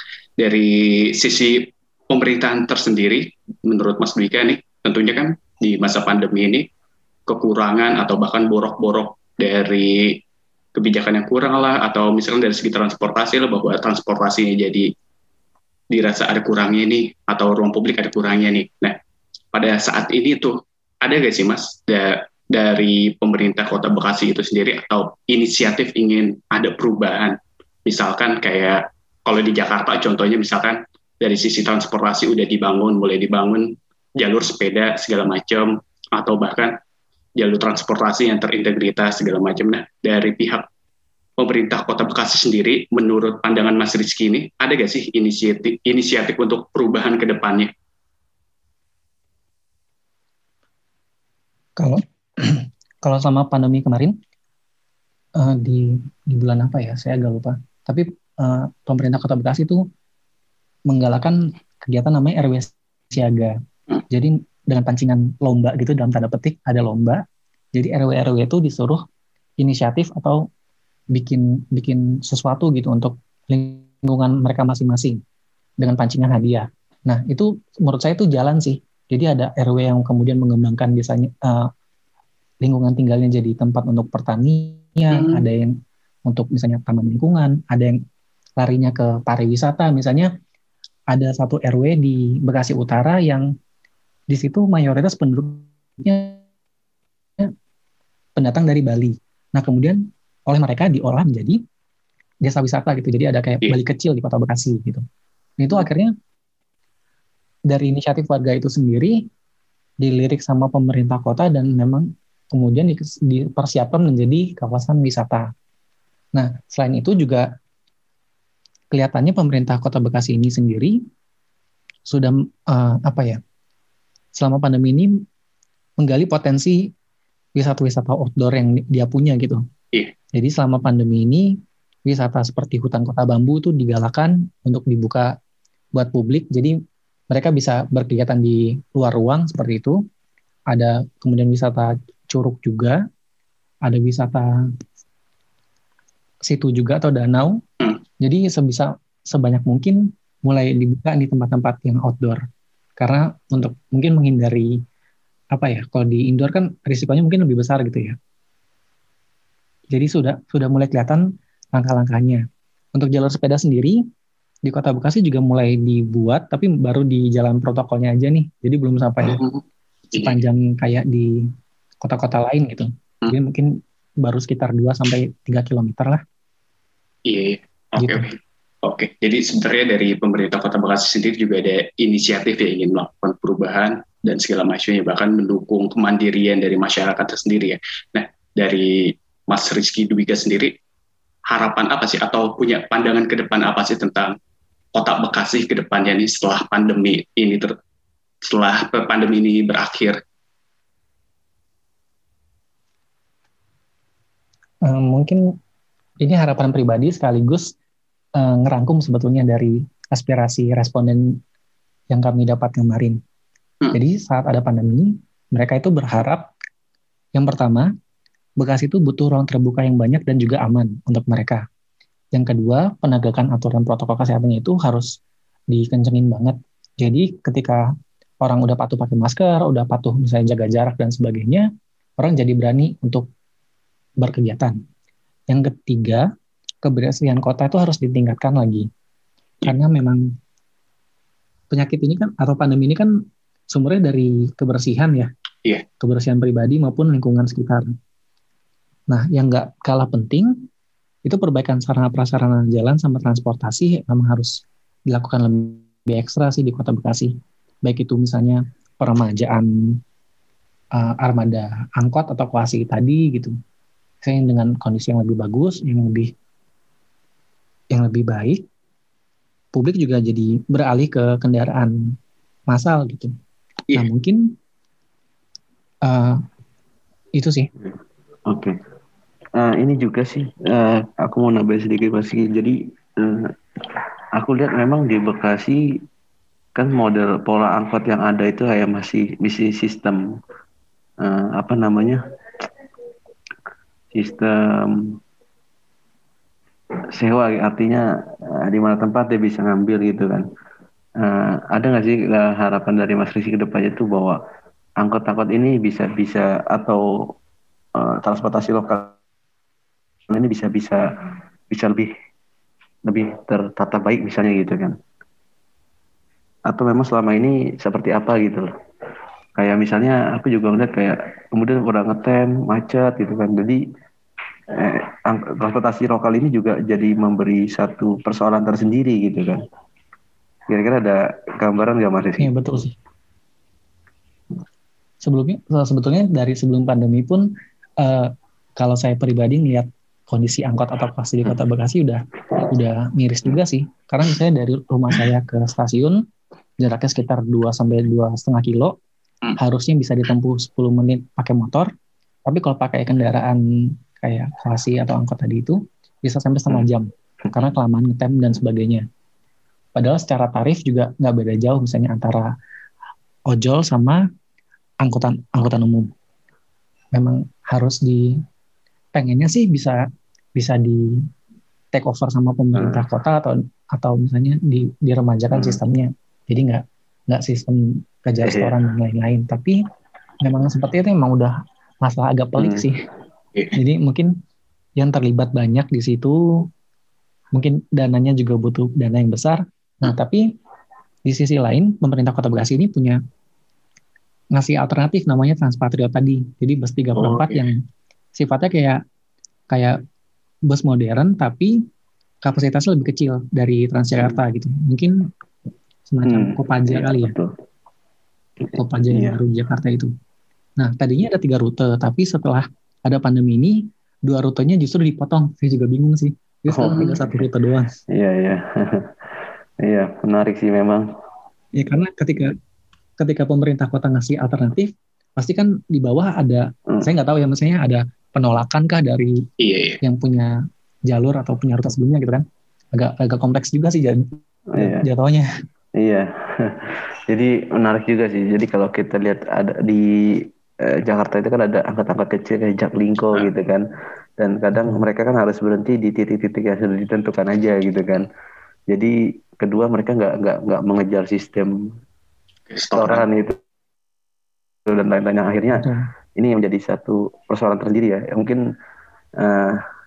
dari sisi pemerintahan tersendiri, menurut Mas Dwika nih, tentunya kan di masa pandemi ini kekurangan atau bahkan borok-borok dari kebijakan yang kurang lah atau misalnya dari segi transportasi lah bahwa transportasinya jadi dirasa ada kurangnya nih atau ruang publik ada kurangnya nih. Nah, pada saat ini tuh ada gak sih Mas da dari pemerintah Kota Bekasi itu sendiri atau inisiatif ingin ada perubahan? Misalkan kayak kalau di Jakarta contohnya misalkan dari sisi transportasi udah dibangun, mulai dibangun jalur sepeda segala macam atau bahkan jalur transportasi yang terintegritas segala macam. Nah, dari pihak pemerintah Kota Bekasi sendiri, menurut pandangan Mas Rizky ini, ada gak sih inisiatif inisiatif untuk perubahan ke depannya? Kalau kalau selama pandemi kemarin uh, di di bulan apa ya? Saya agak lupa. Tapi uh, pemerintah Kota Bekasi itu menggalakkan kegiatan namanya RW siaga. Hmm. Jadi dengan pancingan lomba gitu dalam tanda petik ada lomba. Jadi RW RW itu disuruh inisiatif atau bikin bikin sesuatu gitu untuk lingkungan mereka masing-masing dengan pancingan hadiah. Nah itu menurut saya itu jalan sih. Jadi ada RW yang kemudian mengembangkan biasanya uh, lingkungan tinggalnya jadi tempat untuk pertanian, hmm. ada yang untuk misalnya taman lingkungan, ada yang larinya ke pariwisata. Misalnya ada satu RW di Bekasi Utara yang di situ mayoritas penduduknya pendatang dari Bali. Nah, kemudian oleh mereka diolah menjadi desa wisata gitu. Jadi ada kayak yeah. Bali kecil di Kota Bekasi gitu. Nah, itu akhirnya dari inisiatif warga itu sendiri dilirik sama pemerintah kota dan memang kemudian dipersiapkan menjadi kawasan wisata. Nah, selain itu juga kelihatannya pemerintah Kota Bekasi ini sendiri sudah uh, apa ya selama pandemi ini menggali potensi wisata-wisata outdoor yang dia punya gitu. Jadi selama pandemi ini wisata seperti hutan kota bambu itu digalakan untuk dibuka buat publik. Jadi mereka bisa berkegiatan di luar ruang seperti itu. Ada kemudian wisata curug juga, ada wisata situ juga atau danau. Jadi sebisa sebanyak mungkin mulai dibuka di tempat-tempat yang outdoor karena untuk mungkin menghindari apa ya kalau di indoor kan risikonya mungkin lebih besar gitu ya jadi sudah sudah mulai kelihatan langkah-langkahnya untuk jalur sepeda sendiri di kota Bekasi juga mulai dibuat tapi baru di jalan protokolnya aja nih jadi belum sampai mm-hmm. sepanjang kayak di kota-kota lain gitu mm. jadi mungkin baru sekitar 2 sampai tiga kilometer lah iya, iya. oke gitu. oke Oke, jadi sebenarnya dari pemerintah Kota Bekasi sendiri juga ada inisiatif yang ingin melakukan perubahan dan segala macamnya, bahkan mendukung kemandirian dari masyarakat sendiri ya. Nah, dari Mas Rizky Dwika sendiri, harapan apa sih atau punya pandangan ke depan apa sih tentang kota Bekasi ke depannya nih setelah pandemi ini ter setelah pandemi ini berakhir? Uh, mungkin ini harapan pribadi sekaligus uh, ngerangkum sebetulnya dari aspirasi responden yang kami dapat kemarin. Hmm. Jadi saat ada pandemi, mereka itu berharap yang pertama, Bekasi itu butuh ruang terbuka yang banyak dan juga aman untuk mereka. Yang kedua, penegakan aturan protokol kesehatannya itu harus dikencengin banget. Jadi ketika orang udah patuh pakai masker, udah patuh misalnya jaga jarak dan sebagainya, orang jadi berani untuk berkegiatan. Yang ketiga, kebersihan kota itu harus ditingkatkan lagi. Karena memang penyakit ini kan atau pandemi ini kan sumbernya dari kebersihan ya, yeah. kebersihan pribadi maupun lingkungan sekitar. Nah, yang nggak kalah penting itu perbaikan sarana prasarana jalan sama transportasi memang harus dilakukan lebih ekstra sih di Kota Bekasi. Baik itu misalnya peremajaan uh, armada angkot atau kuasi tadi gitu. Saya dengan kondisi yang lebih bagus, yang lebih yang lebih baik, publik juga jadi beralih ke kendaraan massal gitu. Yeah. Nah mungkin uh, itu sih. Oke. Okay. Uh, ini juga sih, uh, aku mau nambah sedikit pasti. Jadi uh, aku lihat memang di Bekasi kan model pola angkot yang ada itu kayak masih masih sistem uh, apa namanya sistem sewa artinya uh, di mana tempat dia bisa ngambil gitu kan uh, ada nggak sih uh, harapan dari Mas Rizky ke depannya itu bahwa angkot-angkot ini bisa bisa atau uh, transportasi lokal ini bisa bisa bisa lebih lebih tertata baik misalnya gitu kan atau memang selama ini seperti apa gitu loh kayak misalnya aku juga ngeliat kayak kemudian udah ngetem macet gitu kan jadi eh, transportasi lokal ini juga jadi memberi satu persoalan tersendiri gitu kan Kira-kira ada gambaran nggak Mas? Iya betul sih. Sebelumnya, sebetulnya dari sebelum pandemi pun, uh, kalau saya pribadi ngeliat kondisi angkot atau pasti di kota Bekasi udah udah miris juga sih. Karena misalnya dari rumah saya ke stasiun jaraknya sekitar 2 sampai dua setengah kilo, hmm. harusnya bisa ditempuh 10 menit pakai motor. Tapi kalau pakai kendaraan kayak klasi atau angkot tadi itu bisa sampai setengah hmm. jam karena kelamaan ngetem dan sebagainya. Padahal secara tarif juga nggak beda jauh misalnya antara ojol sama angkutan angkutan umum. Memang harus di pengennya sih bisa bisa di take over sama pemerintah hmm. kota atau atau misalnya di diremajakan hmm. sistemnya. Jadi nggak nggak sistem kerja iya. restoran dan lain-lain. Tapi memang seperti itu memang udah masalah agak pelik hmm. sih. Iya. Jadi mungkin yang terlibat banyak di situ mungkin dananya juga butuh dana yang besar Nah, tapi di sisi lain pemerintah Kota Bekasi ini punya ngasih alternatif namanya Transpatriot tadi. Jadi bus 34 oh, okay. yang sifatnya kayak kayak bus modern tapi kapasitasnya lebih kecil dari Transjakarta hmm. gitu. Mungkin semacam hmm. Kopaja ya, kali ya. Betul. Kopaja yang iya. baru Jakarta itu. Nah, tadinya ada tiga rute, tapi setelah ada pandemi ini, dua rutenya justru dipotong. Saya juga bingung sih. Jadi oh. tinggal satu rute doang. Iya, iya. Iya, menarik sih memang. Ya karena ketika ketika pemerintah kota ngasih alternatif, pasti kan di bawah ada, hmm. saya nggak tahu ya maksudnya ada penolakan kah dari iya, iya. yang punya jalur atau punya rute sebelumnya gitu kan? Agak agak kompleks juga sih jadi iya. jatuhnya. Iya, jadi menarik juga sih. Jadi kalau kita lihat ada di eh, Jakarta itu kan ada angkat-angkat kecil kayak Jaklingko hmm. gitu kan, dan kadang hmm. mereka kan harus berhenti di titik-titik yang sudah ditentukan aja gitu kan. Jadi kedua mereka nggak nggak nggak mengejar sistem restoran itu dan lain-lain yang akhirnya hmm. Ini yang menjadi satu persoalan tersendiri ya. Mungkin uh,